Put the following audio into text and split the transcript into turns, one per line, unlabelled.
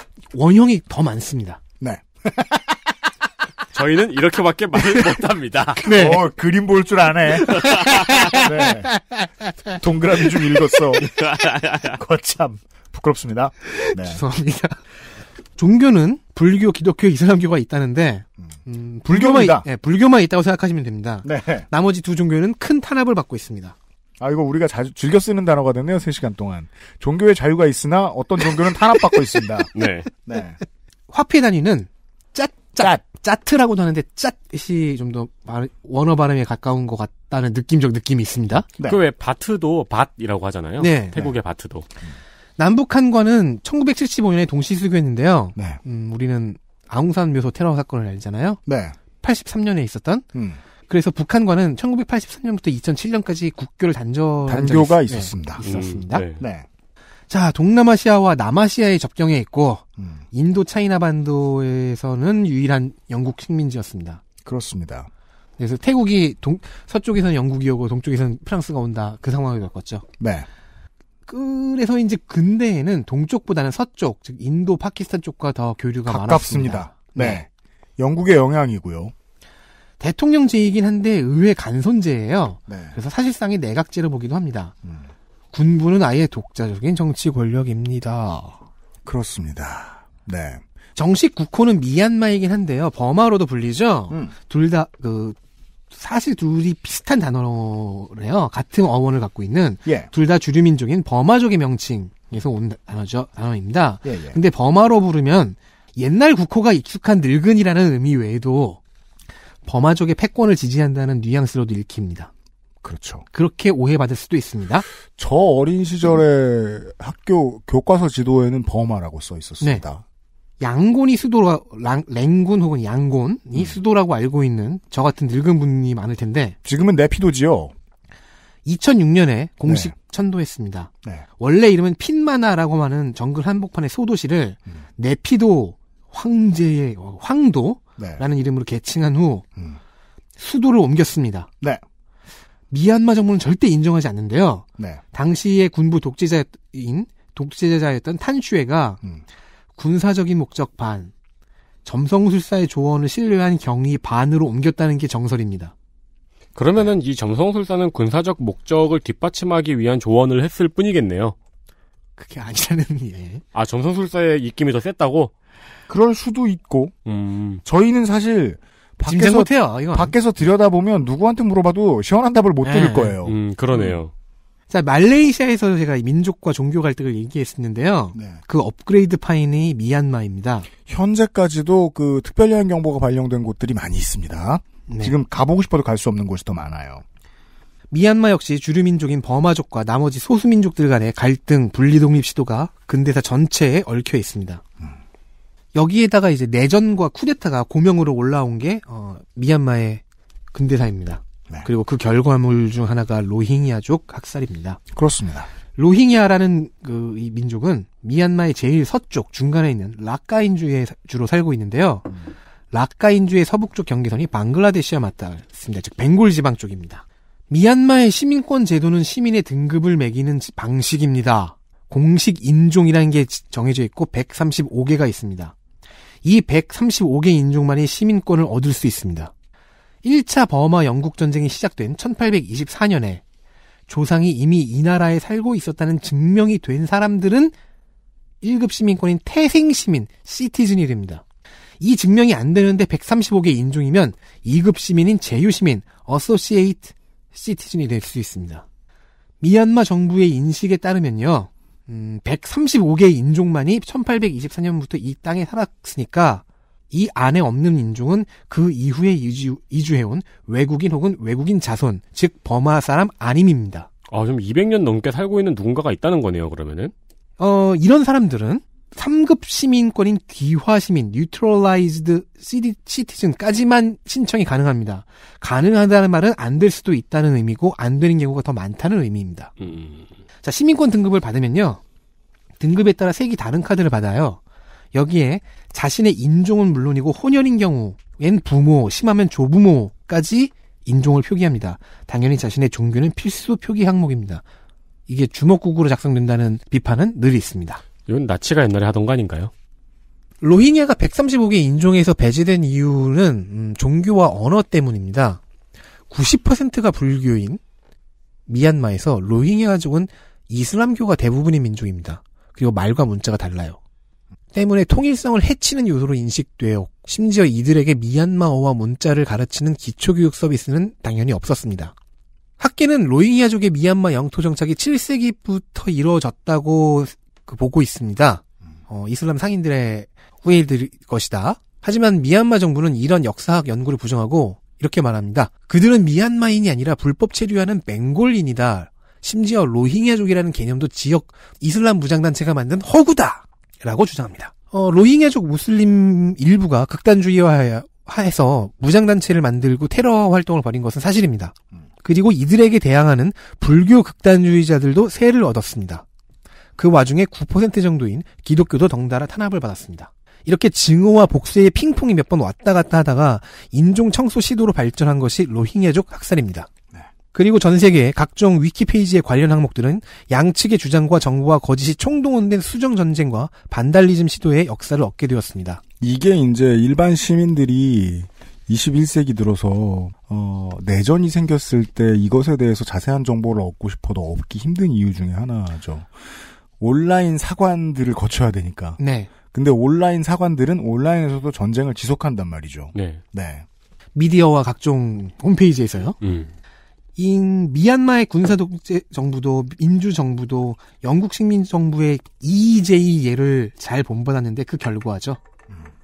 원형이 더 많습니다.
네.
저희는 이렇게밖에 말을 못합니다.
네. 어, 그림 볼 줄 아네. 네. 동그라미 좀 읽었어. 거참 부끄럽습니다. 네.
죄송합니다. 종교는 불교, 기독교, 이슬람교가 있다는데 음, 불교만
불교입니다.
있- 예, 불교만 있다고 생각하시면 됩니다.
네.
나머지 두 종교는 큰 탄압을 받고 있습니다.
아, 이거 우리가 자주 즐겨 쓰는 단어가 됐네요, 3시간 동안. 종교의 자유가 있으나 어떤 종교는 탄압받고 있습니다.
네.
네.
화폐 단위는 짜 짜, 짜트라고도 하는데 짜이 좀더 원어 발음에 가까운 것 같다는 느낌적 느낌이 있습니다.
그왜 바트도 밭이라고 하잖아요.
네.
태국의 바트도.
남북한과는 1975년에 동시 수교했는데요.
네.
음, 우리는 아웅산 묘소 테러 사건을 알잖아요.
네.
83년에 있었던.
음.
그래서 북한과는 1983년부터 2007년까지 국교를 단절
단교가 있 었습니다.
있었습니다.
네.
네.
자, 동남아시아와 남아시아의 접경에 있고
음.
인도 차이나 반도에서는 유일한 영국 식민지였습니다.
그렇습니다.
그래서 태국이 동, 서쪽에서는 영국이 오고 동쪽에서는 프랑스가 온다. 그 상황을 겪었죠.
네.
그래서 이제 근대에는 동쪽보다는 서쪽, 즉 인도, 파키스탄 쪽과 더 교류가
가깝습니다.
많았습니다.
네. 영국의 영향이고요.
대통령제이긴 한데 의회 간선제예요.
네.
그래서 사실상의 내각제로 보기도 합니다.
음.
군부는 아예 독자적인 정치 권력입니다.
그렇습니다. 네.
정식 국호는 미얀마이긴 한데요. 버마로도 불리죠.
음.
둘다 그 사실 둘이 비슷한 단어래요. 같은 어원을 갖고 있는
예.
둘다 주류민족인 버마족의 명칭에서 온 단어죠. 단어입니다.
예, 예.
근데 버마로 부르면 옛날 국호가 익숙한 늙은이라는 의미 외에도 버마족의 패권을 지지한다는 뉘앙스로도 읽힙니다.
그렇죠.
그렇게 오해받을 수도 있습니다.
저 어린 시절에 학교 교과서 지도에는 버마라고 써 있었습니다.
양곤이 수도라, 랑, 랭군 혹은 양곤이
음.
수도라고 알고 있는 저 같은 늙은 분이 많을 텐데
지금은 네피도지요.
2006년에 공식 천도했습니다.
네.
원래 이름은 핀마나라고 하는 정글 한복판의 소도시를
음.
네피도 황제의 어, 황도라는
네.
이름으로 개칭한 후
음.
수도를 옮겼습니다.
네.
미얀마 정부는 절대 인정하지 않는데요.
네.
당시의 군부 독재자인 독재자였던 탄슈에가
음.
군사적인 목적 반, 점성술사의 조언을 신뢰한 경위 반으로 옮겼다는 게 정설입니다.
그러면은 이 점성술사는 군사적 목적을 뒷받침하기 위한 조언을 했을 뿐이겠네요.
그게 아니라는 예.
아 점성술사의 입김이 더 셌다고?
그럴 수도 있고
음.
저희는 사실 밖에서
못해요. 이건.
밖에서 들여다보면 누구한테 물어봐도 시원한 답을 못 들을
네.
거예요.
음 그러네요.
자 말레이시아에서 제가 민족과 종교 갈등을 얘기했었는데요.
네.
그 업그레이드 파인이 미얀마입니다.
현재까지도 그 특별여행 경보가 발령된 곳들이 많이 있습니다.
네.
지금 가보고 싶어도 갈 수 없는 곳이 더 많아요.
미얀마 역시 주류민족인 버마족과 나머지 소수민족들 간의 갈등, 분리독립 시도가 근대사 전체에 얽혀 있습니다. 여기에다가 이제 내전과 쿠데타가 고명으로 올라온 게 어, 미얀마의 근대사입니다.
네.
그리고 그 결과물 중 하나가 로힝야족 학살입니다.
그렇습니다.
로힝야라는 그 이 민족은 미얀마의 제일 서쪽 중간에 있는 라카인주에 사- 주로 살고 있는데요. 라카인주의 서북쪽 경계선이 방글라데시와 맞닿습니다. 즉 벵골 지방 쪽입니다. 미얀마의 시민권 제도는 시민의 등급을 매기는 지- 방식입니다. 공식 인종이라는 게 지- 정해져 있고 135개가 있습니다. 이 135개 인종만이 시민권을 얻을 수 있습니다. 1차 버마 영국 전쟁이 시작된 1824년에 조상이 이미 이 나라에 살고 있었다는 증명이 된 사람들은 1급 시민권인 태생 시민, 시티즌이 됩니다. 이 증명이 안 되는데 135개 인종이면 2급 시민인 제휴 시민, 어소시에이트 시티즌이 될 수 있습니다. 미얀마 정부의 인식에 따르면요. 음, 135개의 인종만이 1824년부터 이 땅에 살았으니까 이 안에 없는 인종은 그 이후에 이주, 이주해온 외국인 혹은 외국인 자손, 즉 버마 사람 아님입니다.
아, 좀 200년 넘게 살고 있는 누군가가 있다는 거네요, 그러면은.
어, 이런 사람들은 3급 시민권인 귀화 시민, neutralized citizen까지만 신청이 가능합니다. 가능하다는 말은 안 될 수도 있다는 의미고 안 되는 경우가 더 많다는 의미입니다.
음.
자, 시민권 등급을 받으면요. 등급에 따라 색이 다른 카드를 받아요. 여기에 자신의 인종은 물론이고 혼혈인 경우엔 부모, 심하면 조부모까지 인종을 표기합니다. 당연히 자신의 종교는 필수 표기 항목입니다. 이게 주먹국으로 작성된다는 비판은 늘 있습니다.
이건 나치가 옛날에 하던 거 아닌가요?
로힝야가 135개 인종에서 배제된 이유는 음, 종교와 언어 때문입니다. 90%가 불교인 미얀마에서 로힝야족은 이슬람교가 대부분의 민족입니다. 그리고 말과 문자가 달라요. 때문에 통일성을 해치는 요소로 인식되어 심지어 이들에게 미얀마어와 문자를 가르치는 기초교육 서비스는 당연히 없었습니다. 학계는 로힝야족의 미얀마 영토 정착이 7세기부터 이루어졌다고 그 보고 있습니다. 어, 이슬람 상인들의 후예일 것이다. 하지만 미얀마 정부는 이런 역사학 연구를 부정하고 이렇게 말합니다. 그들은 미얀마인이 아니라 불법 체류하는 맹골인이다. 심지어 로힝야족이라는 개념도 지역 이슬람 무장단체가 만든 허구다! 라고 주장합니다. 어, 로힝야족 무슬림 일부가 극단주의화해서 무장단체를 만들고 테러 활동을 벌인 것은 사실입니다. 그리고 이들에게 대항하는 불교 극단주의자들도 세를 얻었습니다. 그 와중에 9% 정도인 기독교도 덩달아 탄압을 받았습니다. 이렇게 증오와 복수의 핑퐁이 몇 번 왔다 갔다 하다가 인종 청소 시도로 발전한 것이 로힝야족 학살입니다. 그리고 전 세계 각종 위키 페이지의 관련 항목들은 양측의 주장과 정부와 거짓이 총동원된 수정 전쟁과 반달리즘 시도의 역사를 얻게 되었습니다.
이게 이제 일반 시민들이 21세기 들어서 어, 내전이 생겼을 때 이것에 대해서 자세한 정보를 얻고 싶어도 얻기 힘든 이유 중에 하나죠. 온라인 사관들을 거쳐야 되니까.
네.
근데 온라인 사관들은 온라인에서도 전쟁을 지속한단 말이죠.
네.
네.
미디어와 각종 홈페이지에서요.
음.
인 미얀마의 군사 독재 정부도 민주 정부도 영국 식민 정부의 EJ 예를 잘 본받았는데 그 결과죠.